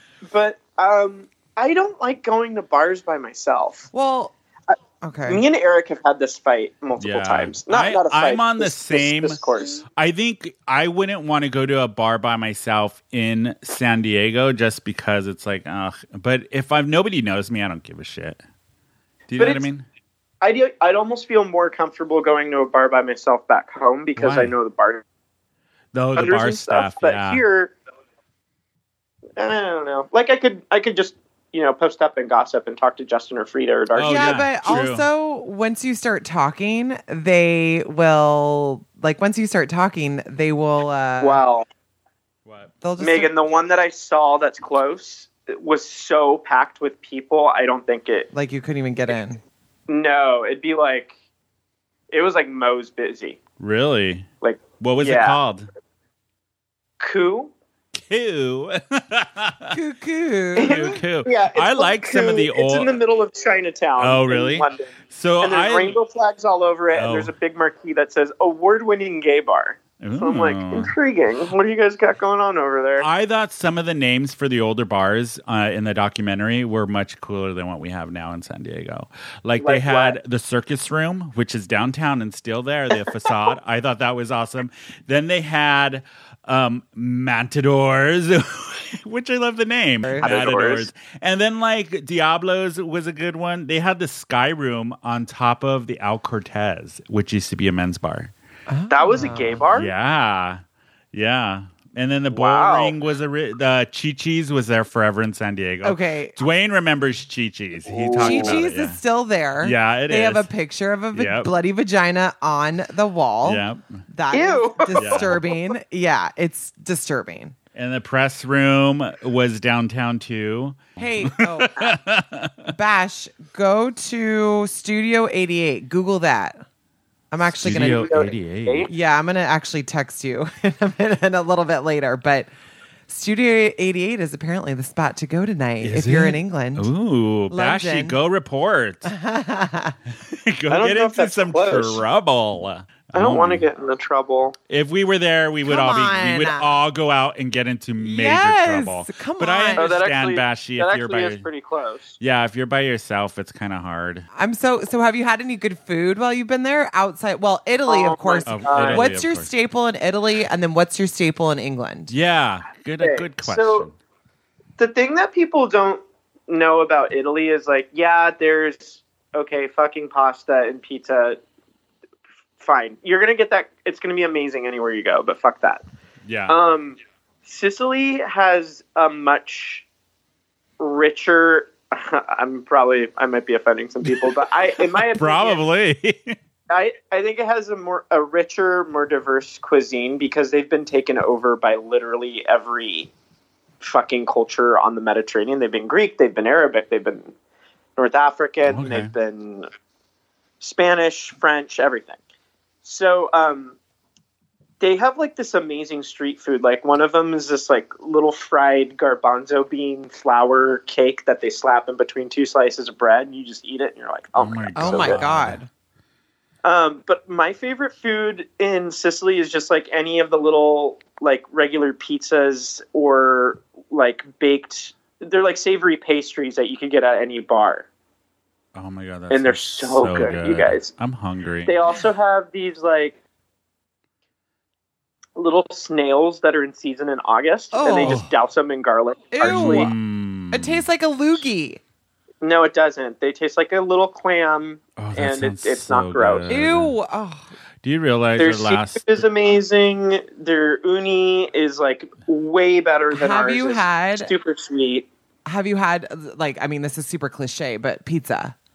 but um, I don't like going to bars by myself. Well, okay. Me and Eric have had this fight multiple Yeah. times. Not, I- not a fight. I'm on the this- this- same- this course. I think I wouldn't want to go to a bar by myself in San Diego just because it's like, ugh. But if I've nobody knows me, I don't give a shit. Do you But know what I it's- mean? I'd, I'd almost feel more comfortable going to a bar by myself back home because Why? I know the bar Though the others bar and stuff, But yeah. here, I don't know. Like I could, I could just you know post up and gossip and talk to Justin or Frida or Darcy. Oh, yeah, yeah, but true. also once you start talking, they will like once you start talking, they will. Uh, Wow. What? they'll just Megan, the one that I saw that's close was so packed with people. I don't think it. like you couldn't even get in. No, it'd be like it was like Moe's busy. Really? Like What was it Yeah. called? coup. Coup. Cuckoo. Coup, coup. Yeah, it's I called like some of Coup. the It's in old. the middle of Chinatown. Oh, in really? London. so and there's I rainbow flags all over it, Oh. and there's a big marquee that says "Award-winning Gay Bar." So I'm like, Ooh. intriguing. What do you guys got going on over there? I thought some of the names for the older bars uh, in the documentary were much cooler than what we have now in San Diego. Like, they Like had what? the Circus Room, which is downtown and still there, the facade. I thought that was awesome. Then they had um, Matadors, which I love the name. Matadors. And then, like, Diablos was a good one. They had the Sky Room on top of the Al Cortez, which used to be a men's bar. that was a gay bar. Yeah, yeah. And then the bowling Wow. ring was a ri- the Chi-Chi's was there forever in San Diego. Okay. Dwayne remembers Chi-Chi's. He talked Chi about Chi's it. Yeah. is still there. Yeah, it it is. they have is. a picture of a va- Yep. bloody vagina on the wall. Yep. That is Ew. disturbing. yeah. it's disturbing. And the press room was downtown too. Hey, oh, Bash, go to Studio 88. Google that. I'm actually going Oh, to Studio 88. Yeah, I'm gonna actually text you in a, minute, in a little bit later. But Studio 88 is apparently the spot to go tonight Is if you're it? in England. Ooh, Bashy, London. go report. go don't get know if into that's some close. trouble. I don't want to get into trouble. If we were there, we would Come all be. We would on. all go out and get into major Yes, trouble. come but I on. Oh, Oh, that understand, actually, Bashy. that if you're by actually is your- pretty close. Yeah, if you're by yourself, it's kind of hard. I'm so so. Have you had any good food while you've been there? Outside, well, Italy, Oh of course. my Of God. Italy, what's of your course. staple in Italy, and then what's your staple in England? Yeah, good, Okay, good so- question. the thing that people don't know about Italy is like, yeah, there's okay, fucking pasta and pizza. Fine, you're gonna get that. It's gonna be amazing anywhere you go, but fuck that. yeah, Um, Sicily has a much richer. I'm probably I might be offending some people, but I in my opinion, probably. I, I think it has a more a richer, more diverse cuisine because they've been taken over by literally every fucking culture on the Mediterranean. They've been Greek, they've been Arabic, they've been North African, Okay. they've been Spanish, French, everything. So um, they have like this amazing street food. Like one of them is this like little fried garbanzo bean flour cake that they slap in between two slices of bread, and you just eat it, and you're like, oh, my god, Oh so my good. god! Um, but my favorite food in Sicily is just like any of the little like regular pizzas or like baked. They're like savory pastries that you could get at any bar. oh my god, that And they're sounds so good, you guys. I'm hungry. They also have these like little snails that are in season in August, and they Oh. just douse them in garlic. Ew, Mm. it tastes like a loogie. No, it doesn't. They taste like a little clam. Oh, that and sounds it- it's not so gross. good. Ew. Oh, Do you realize Their your seafood last? is amazing. Their uni is like way better than Have ours. you It's had- super sweet? have you had like? I mean, this is super cliche, but pizza,